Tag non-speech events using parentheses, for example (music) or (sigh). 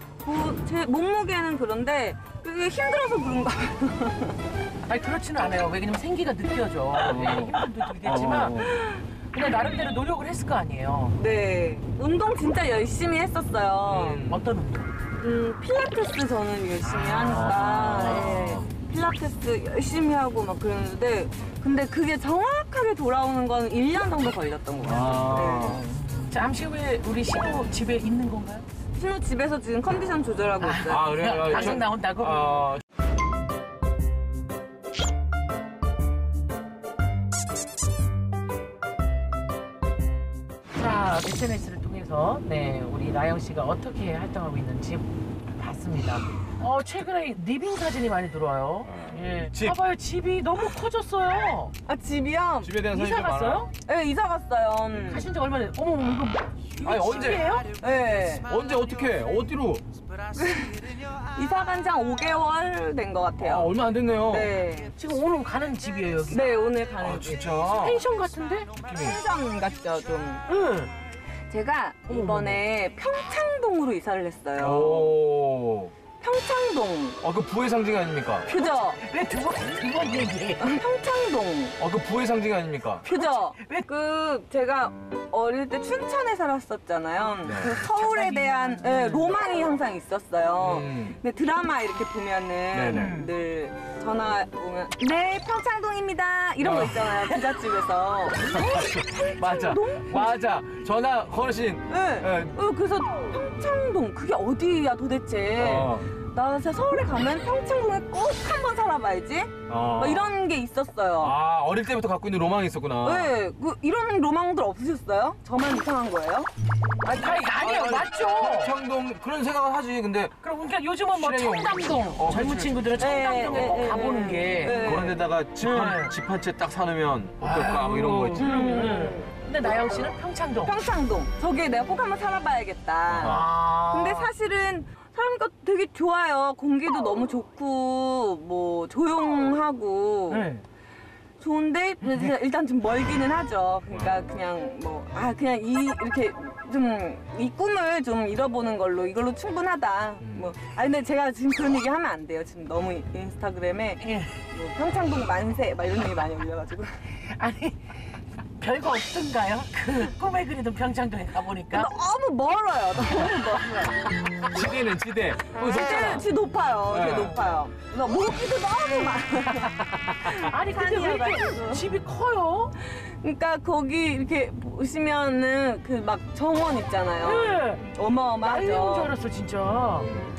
그, 제 몸무게는 그런데 그게 힘들어서 그런가 봐요. 아니 그렇지는 않아요. 왜냐면 생기가 느껴져. 네, 힘도 들겠지만 어. 근데 나름대로 노력을 했을 거 아니에요. 네. 운동 진짜 열심히 했었어요. 음. 어떤 운동? 음, 필라테스 저는 열심히 하니까. 예. 필라테스 열심히 하고 막 그랬는데 근데 그게 정확하게 돌아오는 건 1년 정도 걸렸던 것 같아요. 아. 잠시 후에 우리 신호 집에 있는 건가요? 네. 신우 집에서 지금 컨디션 조절하고 있어요. 아, 그래요? 방송 나온다고? 어, 통해서 네 우리 나영 씨가 어떻게 활동하고 있는지 봤습니다. 어 최근에 리빙 사진이 많이 들어와요. 예. 집. 봐봐요 집이 너무 커졌어요. 아, 집이요? 집에 대한 이사 사진이 좀 갔어요? 네, 이사 갔어요. 음. 가신 지 얼마 됐? 어머 어머, 이거 이게 아니, 언제? 집이에요? 네. 언제 어떻게 어디로? (laughs) 이사 간 지 한 5개월 된 것 아, 같아요. 얼마 안 됐네요. 네. 지금 오늘 가는 집이에요 여기. 네, 오늘 가는 아, 집. 진짜. 펜션 같은데? 펜션 같죠, 좀. 응. 제가 이번에 평창동으로 이사를 했어요. 오. 평창동. 어, 그 부의 상징 아닙니까? 그죠? 왜두 번, 두번 얘기해? 평창동. 어, 그 부의 상징 아닙니까? 그죠? 그 제가 어릴 때 춘천에 살았었잖아요. 네. 그 서울에 대한 예, 로망이 항상 있었어요. 음. 근데 드라마 이렇게 보면은 네네. 늘 전화 오면 네 평창동입니다 이런 거 어. 있잖아요 부잣집에서. (laughs) 맞아. 맞아. 전화 걸으신. 네. 네. 어, 그래서 평창동 그게 어디야 도대체? 어. 나 진짜 서울에 가면 평창동에 꼭 한번 살아봐야지. 어. 막 이런 게 있었어요. 아, 어릴 때부터 갖고 있는 로망이 있었구나. 네, 그 이런 로망들 없으셨어요? 저만 이상한 거예요? 아니, 아니, 아니에요. 맞죠? 평창동 그런 생각을 하지. 근데 그럼 그러니까 요즘은 뭐 실행이 청담동 어, 젊은. 친구들은 청담동에 네, 꼭 네, 가보는 네. 게 네. 그런 데다가 집한 네. 집한 채 딱 사놓으면 어떨까 뭐 이런 거 있지. 음. 근데 나영 씨는 평창동. 평창동. 저기에 내가 꼭 한번 살아봐야겠다. 아. 근데 사실은 사람과 되게 좋아요. 공기도 너무 좋고 뭐 조용하고 네. 좋은데 그냥 일단 좀 멀기는 하죠. 그러니까 그냥 뭐 아 그냥 이 이렇게 좀 이 꿈을 좀 잃어보는 걸로 이걸로 충분하다. 뭐 아 근데 제가 지금 그런 얘기 하면 안 돼요. 지금 너무 인스타그램에 예. 뭐 평창동 만세 막 이런 얘기 많이 올려가지고 (laughs) 아니 별거 없던가요? 그 꿈에 그리던 평창동에 가보니까 너무 멀어요. 너무 멀어요. 지대는 지대. 거기 진짜 높잖아. 지 높아요. 네. 되게 높아요. 그래서 모기도 너무 많아. (laughs) 아니 근데 왜 이렇게 산이어가지고. 집이 커요? 그러니까 거기 이렇게 보시면은 그 막 정원 있잖아요. 네. 나이인 줄 어마어마하죠. 알았어 진짜.